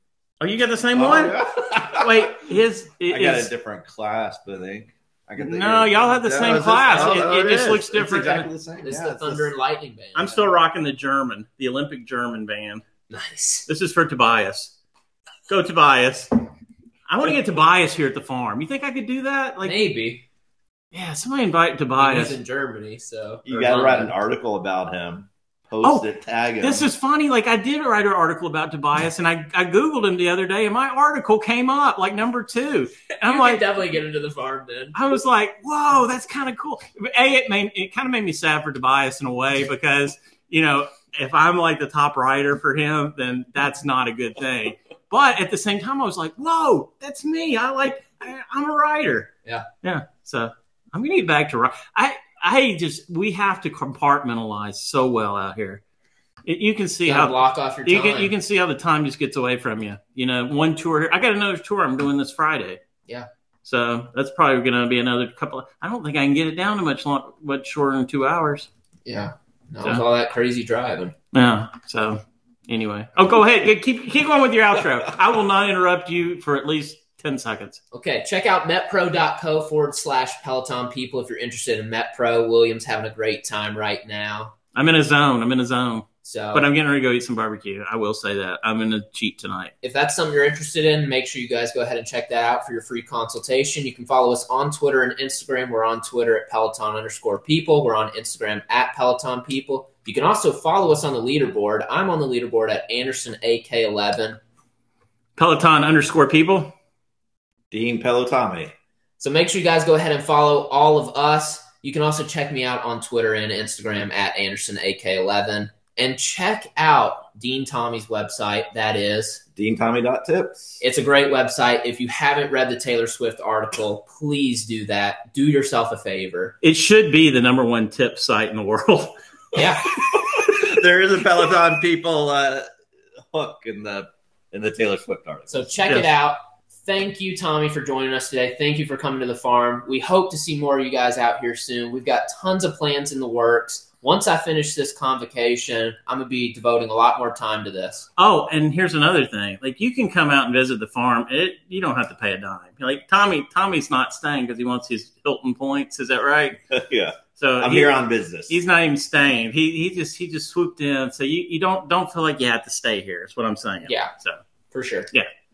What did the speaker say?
Oh, you got the same Oh, one? yeah. Wait, his it I got is- a different clasp, I think. I got No, y'all had the same it's clasp. oh, It- oh, it just is. looks It's different than- exactly the same. It's yeah, the it's Thunder and Lightning Band. I'm still rocking the German, the Olympic German band. nice. This is for Tobias. Go Tobias. I want to get Tobias here at the farm. You think I could do that? Like Maybe Yeah, somebody invite He was Tobias. in Germany, so You or got to write an London. article about him. Oh, Post it, tag him. This is funny. Like I did write an article about Tobias, and I, I googled him the other day, and my article came up like number two. And You I'm could like, definitely get into the farm then. I was like, whoa, that's kind of cool. A, it made it kind of made me sad for Tobias in a way because you know if I'm like the top writer for him, then that's not a good thing. But at the same time, I was like, whoa, that's me. I like I, I'm a writer. Yeah. yeah. So I'm gonna get back to wri- I I just we have to compartmentalize so well out here. It, you can see You how gotta block off your time. you can you can see how the time just gets away from you. You know, one tour here. I got another tour I'm doing this Friday. Yeah. So that's probably going to be another couple. Of, I don't think I can get it down to much long, much shorter than two hours. yeah, not with all that crazy driving. Yeah. So anyway, oh, go ahead. Good. Keep keep going with your outro. I will not interrupt you for at least ten seconds. Okay, check out metpro.co forward slash Peloton people if you're interested in MetPro. William's having a great time right now. I'm in a zone. I'm in a zone. So But I'm getting ready to go eat some barbecue. I will say that I'm in a cheat tonight. if that's something you're interested in, make sure you guys go ahead and check that out for your free consultation. You can follow us on Twitter and Instagram. We're on Twitter at Peloton underscore people. We're on Instagram at Peloton people. You can also follow us on the leaderboard. I'm on the leaderboard at Anderson AK11. Peloton underscore people. Dean Pelotami. So make sure you guys go ahead and follow all of us. You can also check me out on Twitter and Instagram at Anderson AK11. And check out Dean Tommy's website. That is DeanTommy.tips. It's a great website. If you haven't read the Taylor Swift article, please do that. Do yourself a favor. It should be the number one tip site in the world. Yeah. there is a Peloton people uh, hook in the in the Taylor Swift article. So check it Yes. out. Thank you, Tommy, for joining us today. Thank you for coming to the farm. We hope to see more of you guys out here soon. We've got tons of plans in the works. Once I finish this convocation, I'm going to be devoting a lot more time to this. Oh, and here's another thing. Like you can come out and visit the farm. It you don't have to pay a dime. Like Tommy, Tommy's not staying because he wants his Hilton points. Is that right? yeah, So I'm he- here on business. He's not even staying. He he just he just swooped in. So you, you don't don't feel like you have to stay here. Is what I'm saying. Yeah. So For sure. Yeah.